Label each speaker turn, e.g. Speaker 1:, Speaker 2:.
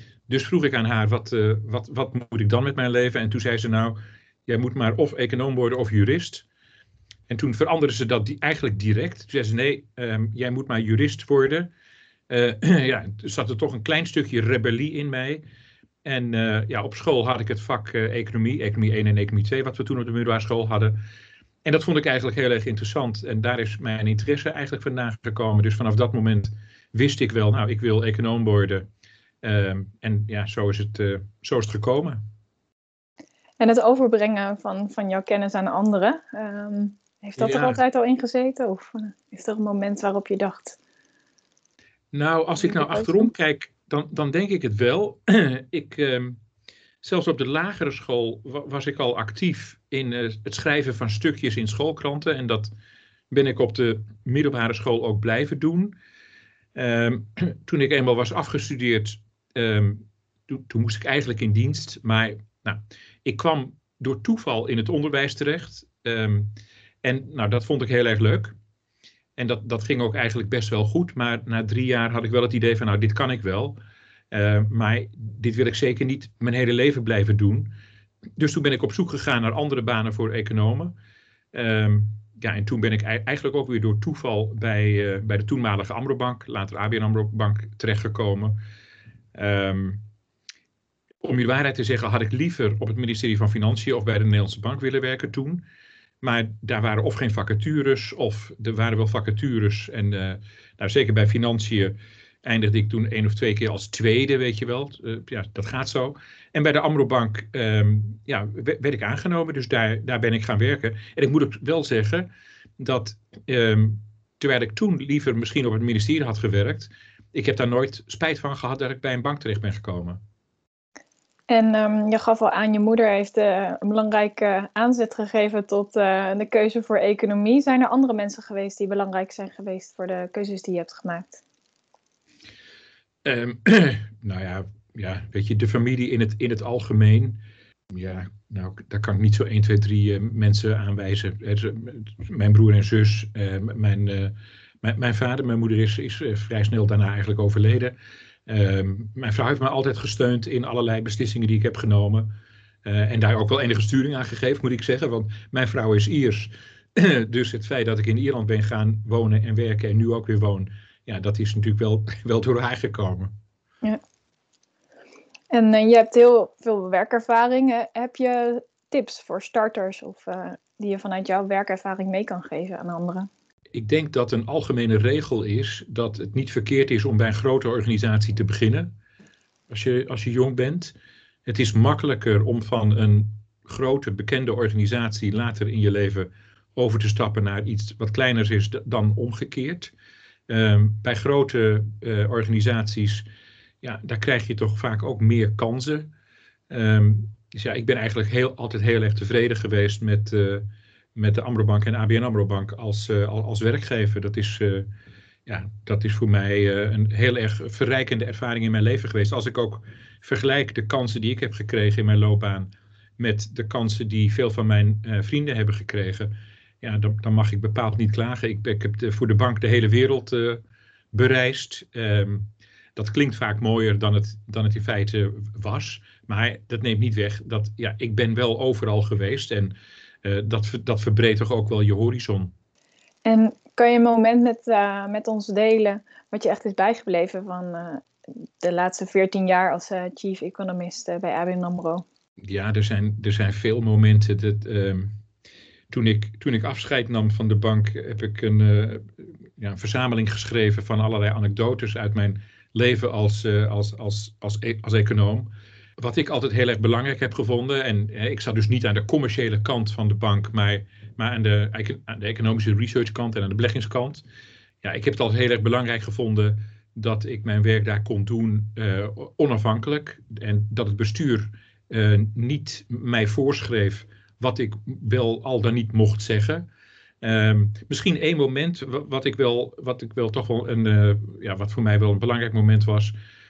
Speaker 1: Dus vroeg ik aan haar, wat, uh, wat, wat moet ik dan met mijn leven? En toen zei ze nou, jij moet maar of econoom worden of jurist. En toen veranderden ze dat die eigenlijk direct. Toen zeiden ze, nee, um, jij moet maar jurist worden. Uh, ja, er zat er toch een klein stukje rebellie in mij. En uh, ja, op school had ik het vak uh, economie, economie 1 en economie 2, wat we toen op de middelbare school hadden. En dat vond ik eigenlijk heel erg interessant. En daar is mijn interesse eigenlijk vandaan gekomen. Dus vanaf dat moment wist ik wel, nou, ik wil econoom worden. Um, en ja, zo is, het, zo is het gekomen.
Speaker 2: En het overbrengen van, van jouw kennis aan anderen. Um, heeft dat er altijd al in gezeten? Of eh, is er een moment waarop je dacht.
Speaker 1: Nou, als ik nou achterom kijk, dan, dan denk ik het wel. ik, eh, zelfs op de lagere school was ik al actief in uh, het schrijven van stukjes in schoolkranten. En dat ben ik op de middelbare school ook blijven doen. Um, toen ik eenmaal was afgestudeerd, um, toen, toen, moest ik eigenlijk in dienst. Maar nou, ik kwam door toeval in het onderwijs terecht. Um, en nou, dat vond ik heel erg leuk. En dat, dat ging ook eigenlijk best wel goed. Maar na drie jaar had ik wel het idee van, nou, dit kan ik wel. Uh, maar dit wil ik zeker niet mijn hele leven blijven doen. Dus toen ben ik op zoek gegaan naar andere banen voor economen. Uh, ja, en toen ben ik eigenlijk ook weer door toeval bij, uh, bij de toenmalige Amrobank, later ABN Amrobank, terechtgekomen. Um, om je waarheid te zeggen, had ik liever op het ministerie van Financiën of bij de Nederlandse Bank willen werken toen. Maar daar waren of geen vacatures, of er waren wel vacatures. En uh, nou, zeker bij financiën eindigde ik toen één of twee keer als tweede, weet je wel. Uh, ja, dat gaat zo. En bij de Amrobank um, ja, werd ik aangenomen, dus daar, daar ben ik gaan werken. En ik moet ook wel zeggen dat um, terwijl ik toen liever misschien op het ministerie had gewerkt, ik heb daar nooit spijt van gehad dat ik bij een bank terecht ben gekomen.
Speaker 2: En um, je gaf al aan, je moeder heeft uh, een belangrijke aanzet gegeven tot uh, de keuze voor economie. Zijn er andere mensen geweest die belangrijk zijn geweest voor de keuzes die je hebt gemaakt?
Speaker 1: Um, nou ja, ja, weet je, de familie in het, in het algemeen. Ja, nou, daar kan ik niet zo 1, 2, 3 uh, mensen aanwijzen. Mijn broer en zus, mijn, mijn, mijn, vader, mijn moeder is, is vrij snel daarna eigenlijk overleden. Um, mijn vrouw heeft me altijd gesteund in allerlei beslissingen die ik heb genomen. Uh, en daar ook wel enige sturing aan gegeven, moet ik zeggen. Want mijn vrouw is Iers. dus het feit dat ik in Ierland ben gaan wonen en werken en nu ook weer woon. Ja, dat is natuurlijk wel, wel door haar gekomen.
Speaker 2: Ja. En uh, je hebt heel veel werkervaring. Heb je tips voor starters of die je vanuit jouw werkervaring mee kan geven aan anderen?
Speaker 1: Ik denk dat een algemene regel is dat het niet verkeerd is om bij een grote organisatie te beginnen. Als je, als je jong bent. Het is makkelijker om van een grote bekende organisatie later in je leven over te stappen naar iets wat kleiner is dan omgekeerd. Um, bij grote uh, organisaties, ja, daar krijg je toch vaak ook meer kansen. Um, dus ja, ik ben eigenlijk heel, altijd heel erg tevreden geweest met, uh, met de Amrobank en ABN Amrobank als, uh, als werkgever. Dat is, uh, ja, dat is voor mij uh, een heel erg verrijkende ervaring in mijn leven geweest. Als ik ook vergelijk de kansen die ik heb gekregen in mijn loopbaan met de kansen die veel van mijn vrienden hebben gekregen, ja, dan, dan, mag ik bepaald niet klagen. Ik, ik heb voor de bank de hele wereld bereisd. Um, dat klinkt vaak mooier dan het, dan het in feite was. Maar dat neemt niet weg dat ja, ik ben wel overal geweest en uh, dat, dat verbreedt toch ook wel je horizon.
Speaker 2: En kan je een moment met, uh, met ons delen wat je echt is bijgebleven van uh, de laatste 14 jaar als chief economist bij ABN AMRO?
Speaker 1: Ja, er zijn, er zijn veel momenten. Dat, ehm, toen, ik, toen ik afscheid nam van de bank heb ik een, ja, een verzameling geschreven van allerlei anekdotes uit mijn leven als, als, als, als, e als econoom. Wat ik altijd heel erg belangrijk heb gevonden, en hè, ik zat dus niet aan de commerciële kant van de bank, maar, maar aan, de, aan de economische research kant en aan de beleggingskant. Ja, ik heb het altijd heel erg belangrijk gevonden dat ik mijn werk daar kon doen uh, onafhankelijk. En dat het bestuur uh, niet mij voorschreef wat ik wel al dan niet mocht zeggen. Um, misschien één moment wat ik wel, wat ik wel toch wel een, ja, wat voor mij wel een belangrijk moment was.